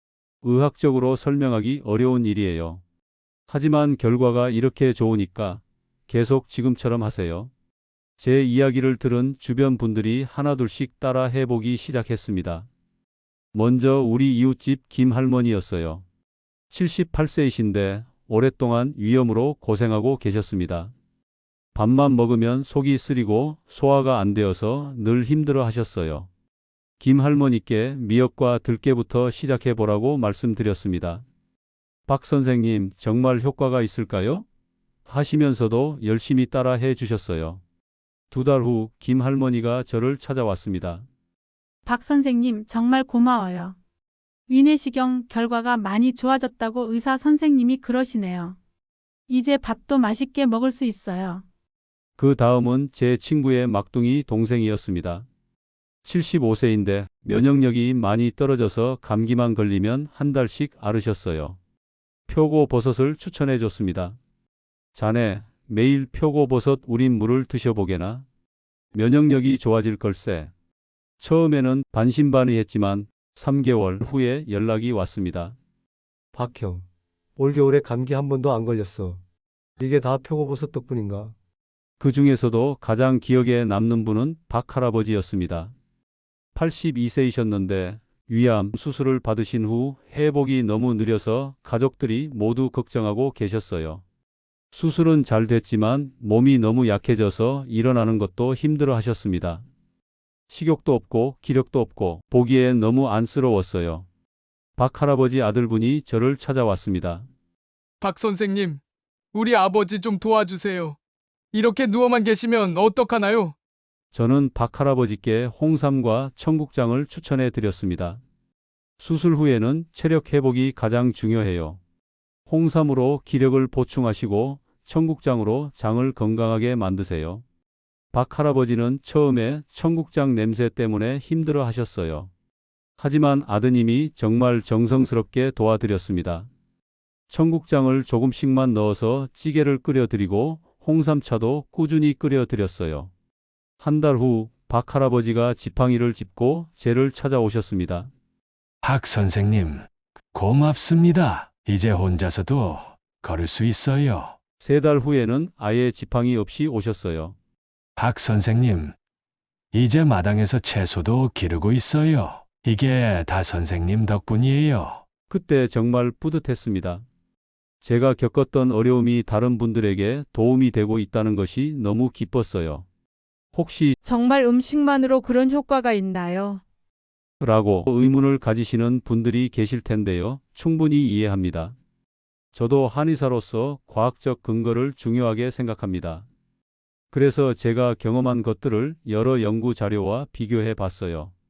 의학적으로 설명하기 어려운 일이에요. 하지만 결과가 이렇게 좋으니까 계속 지금처럼 하세요. 제 이야기를 들은 주변 분들이 하나둘씩 따라 해보기 시작했습니다. 먼저 우리 이웃집 김 할머니였어요. 78세이신데 오랫동안 위염으로 고생하고 계셨습니다. 밥만 먹으면 속이 쓰리고 소화가 안 되어서 늘 힘들어 하셨어요. 김 할머니께 미역과 들깨부터 시작해 보라고 말씀드렸습니다. 박 선생님, 정말 효과가 있을까요? 하시면서도 열심히 따라 해 주셨어요. 두 달 후 김 할머니가 저를 찾아왔습니다. 박 선생님 정말 고마워요. 위내시경 결과가 많이 좋아졌다고 의사 선생님이 그러시네요. 이제 밥도 맛있게 먹을 수 있어요. 그 다음은 제 친구의 막둥이 동생이었습니다. 75세인데 면역력이 많이 떨어져서 감기만 걸리면 한 달씩 앓으셨어요. 표고버섯을 추천해 줬습니다. 자네, 매일 표고버섯 우린 물을 드셔보게나. 면역력이 좋아질 걸세. 처음에는 반신반의했지만 3개월 후에 연락이 왔습니다. 박형. 올겨울에 감기 한 번도 안 걸렸어. 이게 다 표고버섯 덕분인가? 그 중에서도 가장 기억에 남는 분은 박 할아버지였습니다. 82세이셨는데 위암 수술을 받으신 후 회복이 너무 느려서 가족들이 모두 걱정하고 계셨어요. 수술은 잘 됐지만 몸이 너무 약해져서 일어나는 것도 힘들어 하셨습니다. 식욕도 없고 기력도 없고 보기에 너무 안쓰러웠어요. 박 할아버지 아들분이 저를 찾아왔습니다. 박 선생님, 우리 아버지 좀 도와주세요. 이렇게 누워만 계시면 어떡하나요? 저는 박 할아버지께 홍삼과 청국장을 추천해 드렸습니다. 수술 후에는 체력 회복이 가장 중요해요. 홍삼으로 기력을 보충하시고 청국장으로 장을 건강하게 만드세요. 박 할아버지는 처음에 청국장 냄새 때문에 힘들어 하셨어요. 하지만 아드님이 정말 정성스럽게 도와드렸습니다. 청국장을 조금씩만 넣어서 찌개를 끓여 드리고 홍삼차도 꾸준히 끓여 드렸어요. 한 달 후 박 할아버지가 지팡이를 짚고 제를 찾아오셨습니다. 박 선생님, 고맙습니다. 이제 혼자서도 걸을 수 있어요. 세 달 후에는 아예 지팡이 없이 오셨어요. 박 선생님, 이제 마당에서 채소도 기르고 있어요. 이게 다 선생님 덕분이에요. 그때 정말 뿌듯했습니다. 제가 겪었던 어려움이 다른 분들에게 도움이 되고 있다는 것이 너무 기뻤어요. 혹시 정말 음식만으로 그런 효과가 있나요? 라고 의문을 가지시는 분들이 계실 텐데요. 충분히 이해합니다. 저도 한의사로서 과학적 근거를 중요하게 생각합니다. 그래서 제가 경험한 것들을 여러 연구 자료와 비교해 봤어요.